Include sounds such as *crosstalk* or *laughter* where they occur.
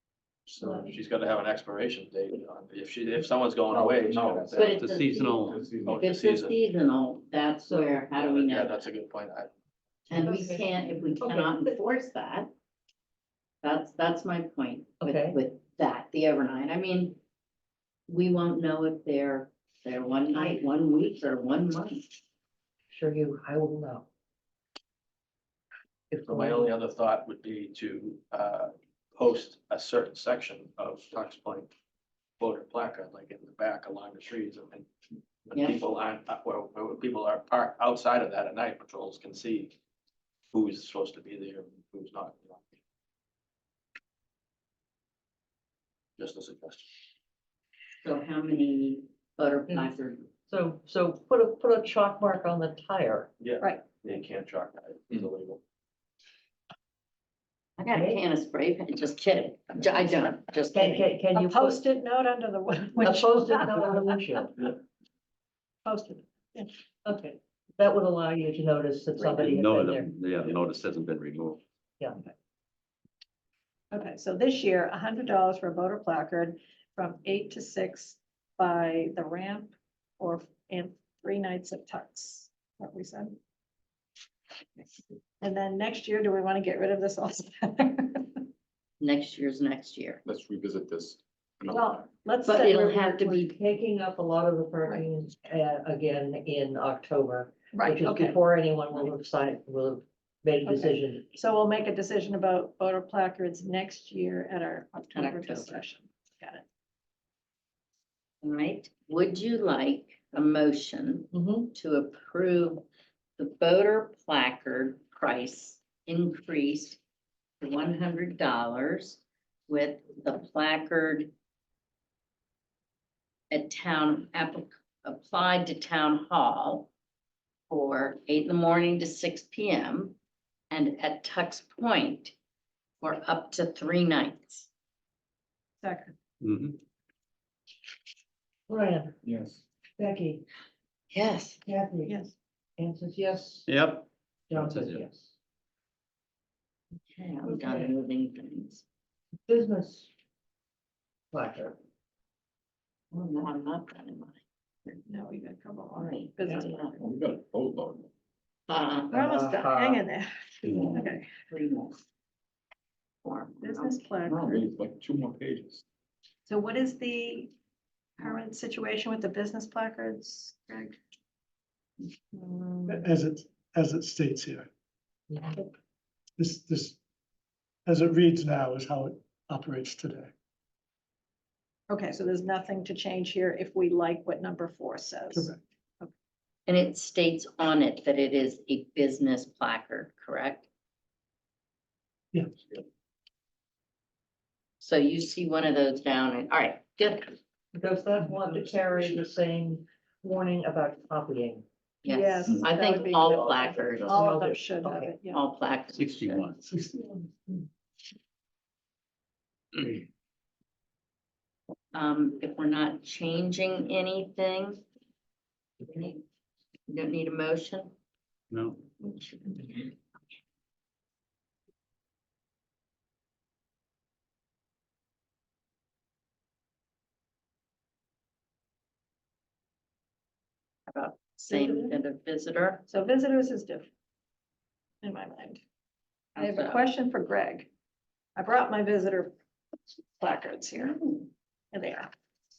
So she's gonna have an expiration date on, if she, if someone's going away. she's No, gonna it's- say- But it's It's a a seasonal, Oh, If it's a season. seasonal, that's where, how do we Yeah, know? That's a good point. I, And we Okay. can't, if we cannot enforce that. That's, that's my point Okay. with, with that, the overnight. I mean, we won't know if they're, they're one night, one week, or one month. Sure you, I will know. If so my only other thought would be to, uh, post a certain section of Tux Point voter placard, like in the back along the trees and, and when Yeah. people aren't, uh, where, where people are parked outside of that at night, patrols can see who is supposed to be there, and who's not. you know. Just a suggestion. So how many voter placards? So, so put a, put a chalk mark on the tire. Yeah. Right. They can't track that, Hmm. it's illegal. I got a can of spray paint, just kidding. I don't, just Can, kidding. can, can a you post, post-it note under *laughs* the win- a post-it windshield. note on the windshield? Post-it. Okay, that would allow you to notice that somebody had no, been there. the, yeah, the notice hasn't been removed. Yeah, Okay, so this year, hundred dollars for a voter placard from eight to six by the ramp or, and three nights at Tux, what we said. And then next year, do we want to get rid of this also? Next year's next year. let's revisit this. another time. *laughs* Well, let's. But say it'll we're- have to be, taking up a lot of the parking, uh, again, in October, which Right, is okay, before anyone will have signed, will have made a Okay. decision. so we'll make a decision about voter placards next year at our October October. discussion. Got it. all right. Would you like a motion Mhm. to approve the voter placard price increase to one hundred dollars with the placard at town, applic- applied to town hall for eight in the morning to six P M. and at Tux Point for up to three nights. Second, Mhm. Brian, Yes. Becky, Yes. Kathy, yes. Anne says yes, Yep, John John says says yes. Okay, I'm done Okay. moving things. Business. Placard. Oh, no, I'm not done in mine. No, we got a couple All more. right. Business. Well, We got a boatload. Uh, We're almost done, hang in there. yeah. Okay, three more. Four. business I plan. don't read, it's like two more pages. So what is the current situation with the business placards, Greg? as it, as it states here. Mhm. This, this, as it reads now is how it operates today. Okay, so there's nothing to change here if we like what number four says. Correct. And it states on it that it is a business placard, correct? Yeah. So you see one of those down and, all right, good. Does that want to carry the same warning about copying? Yes, Yes, I that would think be all good. placards, All of Okay. them should have it, yeah. all placards. should. sixty-one. Um, if we're not changing anything, we need- you don't need a motion? No, Same as a visitor. So visitors is different. In my mind. I have a So- question for Greg. I brought my visitor placards here. And they are.